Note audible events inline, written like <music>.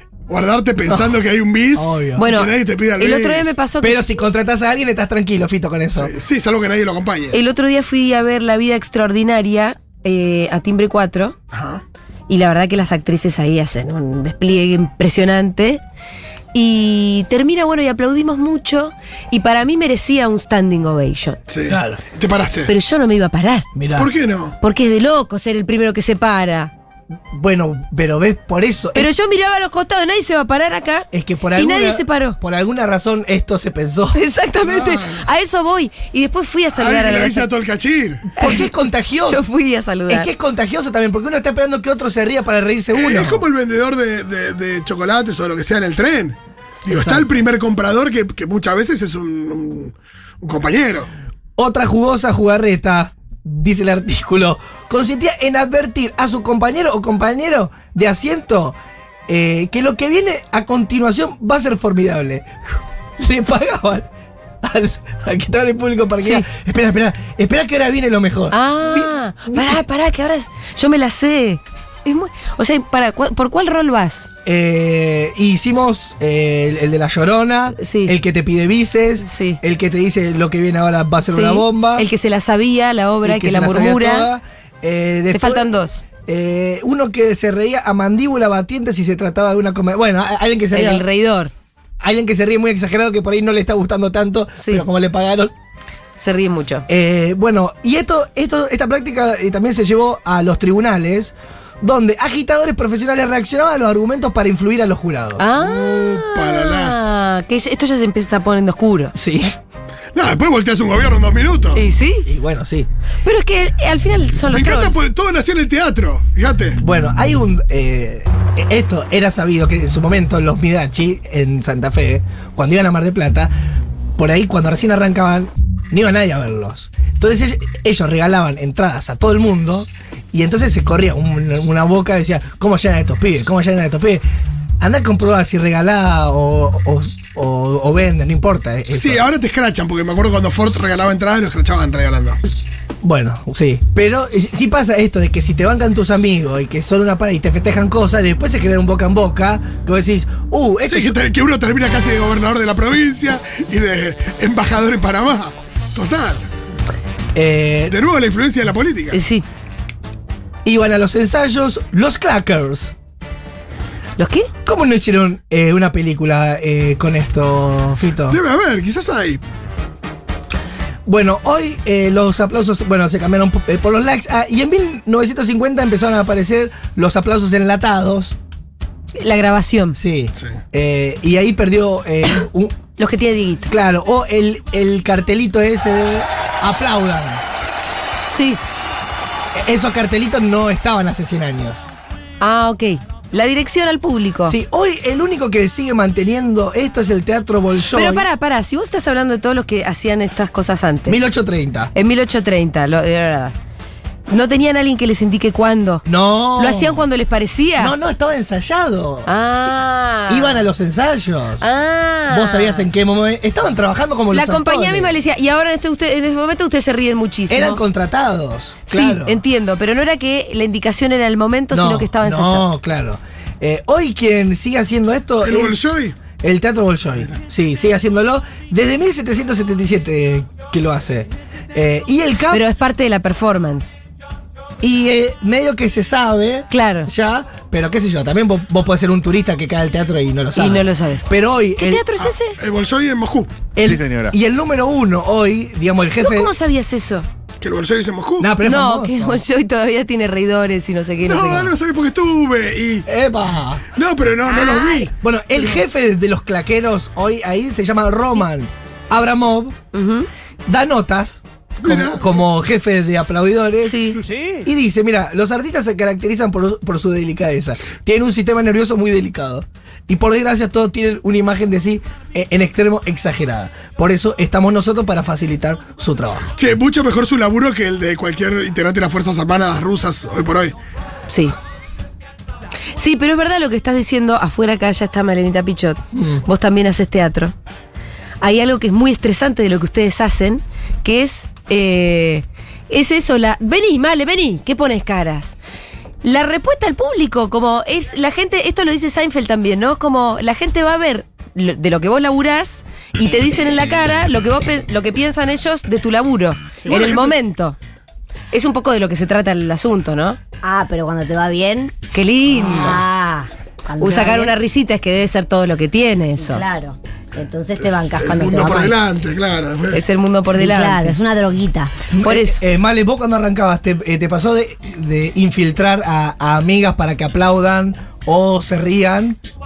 guardarte pensando que hay un bis. Obvio. Ah. Bueno, que nadie te pida el, el otro bis. día me pasó que Pero si contratás a alguien, estás tranquilo, Fito, con eso. Sí, salvo que nadie lo acompañe. el otro día fui a ver La Vida Extraordinaria eh, a Timbre 4 Ajá. y la verdad que las actrices ahí hacen un despliegue impresionante. Y termina, bueno, y aplaudimos mucho y para mí merecía un standing ovation. Sí. Claro. Te paraste. Pero yo no me iba a parar, Mirá. ¿Por qué no? porque es de loco ser el primero que se para. Bueno, pero ves, por eso. Pero es, yo miraba a los costados, nadie se va a parar acá. es que por y alguna, nadie se paró. Por alguna razón esto <laughs> se pensó. Exactamente, Ah. a eso voy. Y después fui a saludar Alguien a le la avisa a todo el cachir. Porque es contagioso. Yo fui a saludar. Es que es contagioso también, porque uno está esperando que otro se ría para reírse uno. Es como el vendedor de, de- de chocolates o de lo que sea en el tren. Exacto. Digo, está el primer comprador que, que muchas veces es un, un- un compañero. Otra jugosa jugarreta, dice el artículo, consistía en advertir a su compañero o compañero de asiento eh, que lo que viene a continuación va a ser formidable. <laughs> Le pagaban al, al que estaba en el público para que Sí. diga, espera, espera, espera que ahora viene lo mejor. Ah, pará, pará, que ahora es- yo me la sé. Es muy- o sea, para, cua- ¿por cuál rol vas? Eh, y hicimos eh, el, el de la llorona, Sí. el que te pide bices, Sí. el que te dice lo que viene ahora va a ser Sí, una bomba, El que se la sabía, la obra, el que, la se sabía toda. murmura. Eh, Te después- faltan dos. Eh, uno que se reía a mandíbula batiente si se trataba de una comedia. Bueno, a- alguien que se El ríe. reidor. Alguien que se ríe muy exagerado que por ahí no le está gustando tanto, Sí. pero como le pagaron. Se ríe mucho. Eh, bueno, y esto, esto, esta práctica eh, también se llevó a los tribunales, donde agitadores profesionales reaccionaban a los argumentos para influir a los jurados. para Ah, que ya- esto ya se empieza a poner en oscuro. Sí. No, después volteas un gobierno en dos minutos. ¿Y sí? Y bueno, sí. Pero es que eh, al final son Me los encanta trolls. porque todo nació en el teatro. Fíjate. Bueno, hay un. eh, esto era sabido que en su momento los Midachi en Santa Fe, cuando iban a Mar de Plata, por ahí cuando recién arrancaban, no iba nadie a verlos. Entonces ell- ellos regalaban entradas a todo el mundo y entonces se corría un- una boca y decía: ¿Cómo llenan estos pibes? ¿Cómo llenan estos pibes? Andá a comprobar si regalá o, o, o- o venden, no importa. eh, eso. Sí, ahora te escrachan, porque me acuerdo cuando Ford regalaba entradas, lo escrachaban regalando. Bueno, sí. Pero eh, sí pasa esto de que si te bancan tus amigos y que son una para y te festejan cosas, después se genera un boca en boca que vos decís, uh, este Sí, que, te- que uno termina casi de gobernador de la provincia y de embajador en Panamá. Total. eh, De nuevo la influencia de la política. Eh, Sí. iban a los ensayos los clackers. ¿Los qué? ¿Cómo no hicieron eh, una película eh, con esto, Fito? Debe haber, quizás hay. Bueno, hoy eh, los aplausos, bueno, se cambiaron po- eh, por los likes. Ah, y en 1950 empezaron a aparecer los aplausos enlatados. La grabación. Sí. Sí. Eh, y ahí perdió eh, un, Los que tiene Dieguito. Claro, o el, el cartelito ese de aplaudan. Sí. Esos cartelitos no estaban hace 100 años. Ah, ok. La dirección al público. Sí, hoy el único que sigue manteniendo esto es el Teatro Bolshoi. Pero pará, pará, si vos estás hablando de todos los que hacían estas cosas antes. 1830. En 1830, lo, de verdad. ¿No tenían alguien que les indique cuándo? No. ¿Lo hacían cuando les parecía? No, no, estaba ensayado. Ah. Iban a los ensayos. Ah. Vos sabías en qué momento. Estaban trabajando como La los compañía actores. misma le decía, y ahora en este, usted, en este momento ustedes se ríen muchísimo. Eran contratados. claro. Sí, entiendo, pero no era que la indicación era el momento, sino que estaba ensayando. No, claro. Eh, hoy quien sigue haciendo Oh, esto El es- Bolshoi. El Teatro Bolshoi. Sí, sigue haciéndolo. Desde 1777 que lo hace. Eh, y el CAP. Pero es parte de la performance. y eh, medio que se sabe. Claro. Ya. Pero qué sé yo, también vos, vos podés ser un turista que cae al teatro y no lo sabes. no lo sabes. Pero hoy. ¿Qué el- ah, teatro es ese? El Bolshoi en Moscú. el- Sí, señora. Y el número uno hoy, digamos, el ¿Vos jefe. ¿Cómo sabías eso? Que el Bolshoi es en Moscú. Nah, pero es no, famoso. que <laughs> Bolshoi todavía tiene reidores y no sé qué. No, no, sé qué. no, sabés por qué estuve. Y, Epa. no, pero no, no los vi. Bueno, el jefe de los claqueros hoy ahí se llama Roman Abramov. Ujú. da notas como, Mirá. como jefe de aplaudidores Sí. y dice, mira, los artistas se caracterizan por, por su delicadeza. Tienen un sistema nervioso muy delicado. Y por desgracia todos tienen una imagen de sí eh, en extremo exagerada. Por eso estamos nosotros para facilitar su trabajo. Che, mucho mejor su laburo que el de cualquier integrante de las Fuerzas Armadas rusas hoy por hoy. Sí. Sí, pero es verdad lo que estás diciendo. Afuera acá ya está Malenita Pichot. Vos también haces teatro. Hay algo que es muy estresante de lo que ustedes hacen, que es. eh, es eso, la. Vení, Male, vení, ¿qué pones caras? La respuesta al público, como es la gente, esto lo dice Seinfeld también, ¿no? Como la gente va a ver lo- de lo que vos laburás y te dicen en la cara lo que vos pe- lo que piensan ellos de tu laburo en Igual la el gente- momento. Es un poco de lo que se trata el asunto, ¿no? Ah, pero cuando te va bien. Qué lindo. Ah. cuando O te va sacar bien, una risita es que debe ser todo lo que tiene eso. Claro. Entonces te bancas el cuando te mundo va por mal. delante, claro. después- Es el mundo por delante. Claro, es una droguita. Por Eh, eso. Eh, Male, vos cuando arrancabas, ¿te, eh, te pasó de, de infiltrar a, a amigas para que aplaudan o se rían?